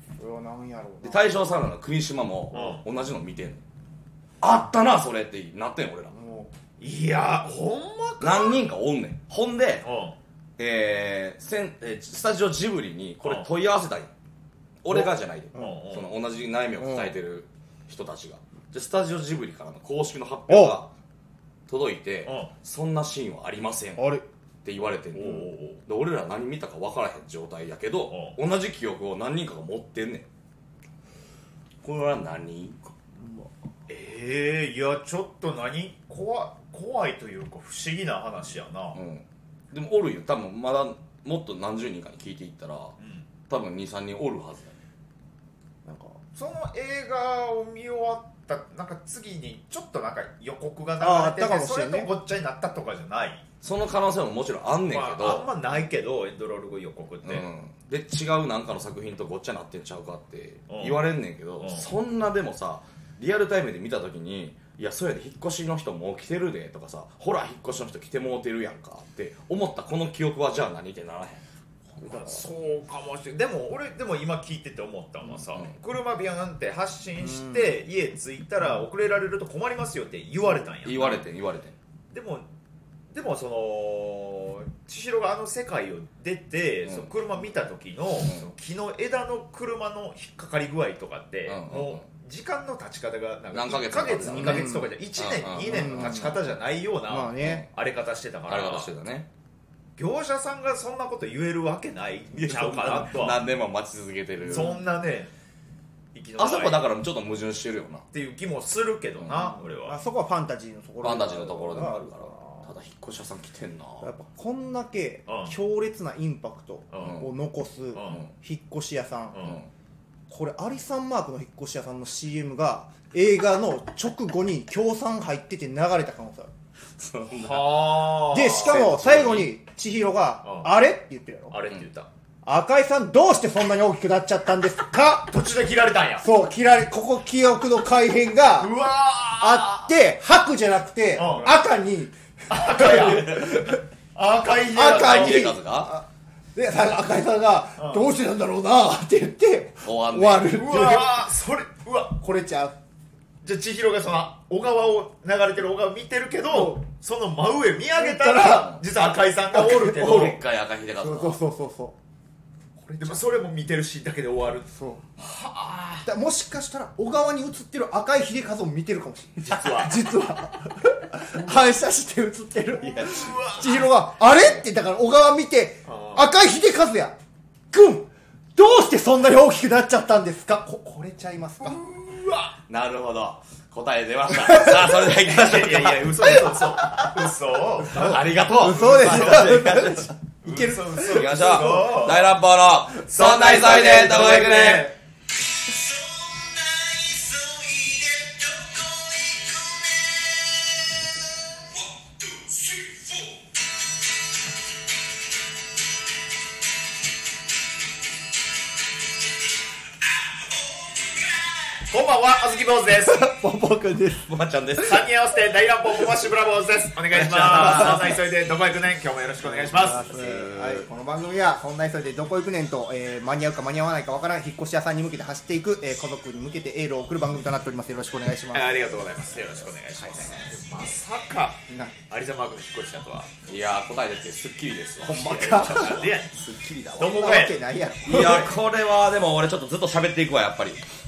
これは何やろうでな大正サウナの国島も同じの見てんのあったなそれってなってん俺らもー、いやほんまか何人かおんねんほんで、うんえーせんえースタジオジブリにこれ問い合わせたい俺がじゃないでうんうんその同じ悩みを伝えてる人たちがでスタジオジブリからの公式の発表が届いてうんそんなシーンはありませんっうあれて言われてんのおうおうで俺ら何見たか分からへん状態やけど同じ記憶を何人かが持ってんねんこれは何えー、いやちょっと何怖い怖いというか不思議な話やな、うん、でもおるよ多分まだもっと何十人かに聞いていったらうん多分23人おるはずだねなんかその映画を見終わったなんか次にちょっとなんか予告があーあっ流れたててかもしそれれんとねごっちゃになったとかじゃない、その可能性ももちろんあんねんけまど、あ、あんまないけどエンドロール後予告って、うん、で違うなんかの作品とごっちゃなってんちゃうかってうん言われんねんけど、うんそんなでもさリアルタイムで見た時にいやそうやで引っ越しの人もう来てるでとかさほら引っ越しの人来てもうてるやんかって思ったこの記憶はじゃあ何ってならへんそうかもしれんでも俺でも今聞いてて思ったのはさ、うん車ビャンって発信して、家着いたら遅れられると困りますよって言われたんや言われてん言われてんでもでもその千尋があの世界を出て、うんその車見た時の,、その木の枝の車の引っかかり具合とかって、うんうんうんもう時間の経ち方がなんか何ヶ月1ヶ月うん2ヶ月とかじゃ、1年、うんうん2年の経ち方じゃないような、まあねあれ方してたかあられ方してたね業者さんがそんなこと言えるわけないんちゃうかなとは何年も待ち続けてるそんなね生きのあそこだっからちょっと矛盾してるよなていう気もするけどな、俺あはそこはファンタジーのところファンタジーのところでもあるからたらだ引っ越し屋さん来てんなやっぱこんだけうん強烈なインパクトうんを残すうん引っ越し屋さん、うんこれアリサンマークの引っ越し屋さんの CM が映画の直後に協賛入ってて流れた可能性あるそんなはあでしかも最後に千尋がうん「あれ?」って言ってるやろあれって言った、赤井さんどうしてそんなに大きくなっちゃったんですか途中で切られたんやそう切られここ記憶の改変がうわーあって白じゃなくてうん赤に赤や赤い赤い秀和がでさ赤井さんがう「んどうしてなんだろうな」って言って終わんね終わるっていううわーそれうわこれちゃうじゃあ千尋がその小川を流れてる小川を見てるけど、うんその真上見上げた見たらら実は赤井さんがおるけどでっかい赤秀和そうがそうそうそうそうでもそれも見てるシーンだけで終わるそうはあもしかしたら小川に映ってる赤い秀和を見てるかもしれない実は実は反射して映ってるいや千尋が「あれ?」ってだから小川見て「あ赤い秀和や君どうしてそんなに大きくなっちゃったんですかここれちゃいますかうわなるほど答え出ましたさあそれではいきましょういやいや嘘嘘嘘嘘かありがとう嘘ですさあそれでいきましょういける嘘嘘行きましょう大乱暴のそんな急いでどこ行くねこんばんはあずき坊主ですポンポン君ですおばあちゃんです三人合わせて大乱暴ボマッシュブラボーズですお願いしますそんな急いでどこ行くねん今日もよろしくお願いしますはい、この番組はそんな急いでどこ行くねんと、えー間に合うか間に合わないかわからん引っ越し屋さんに向けて走っていく、えー家族に向けてエールを送る番組となっておりますよろしくお願いしまありがとうございますよろしくお願いしますまさかすな有田マークの引っ越しだとはいやー答え出てすっきりですわほんまいやかなんでやねんすっきりだわどそこんなかわへけないやろいやこれはでも俺ちょっとずっと喋っていくわやっぱり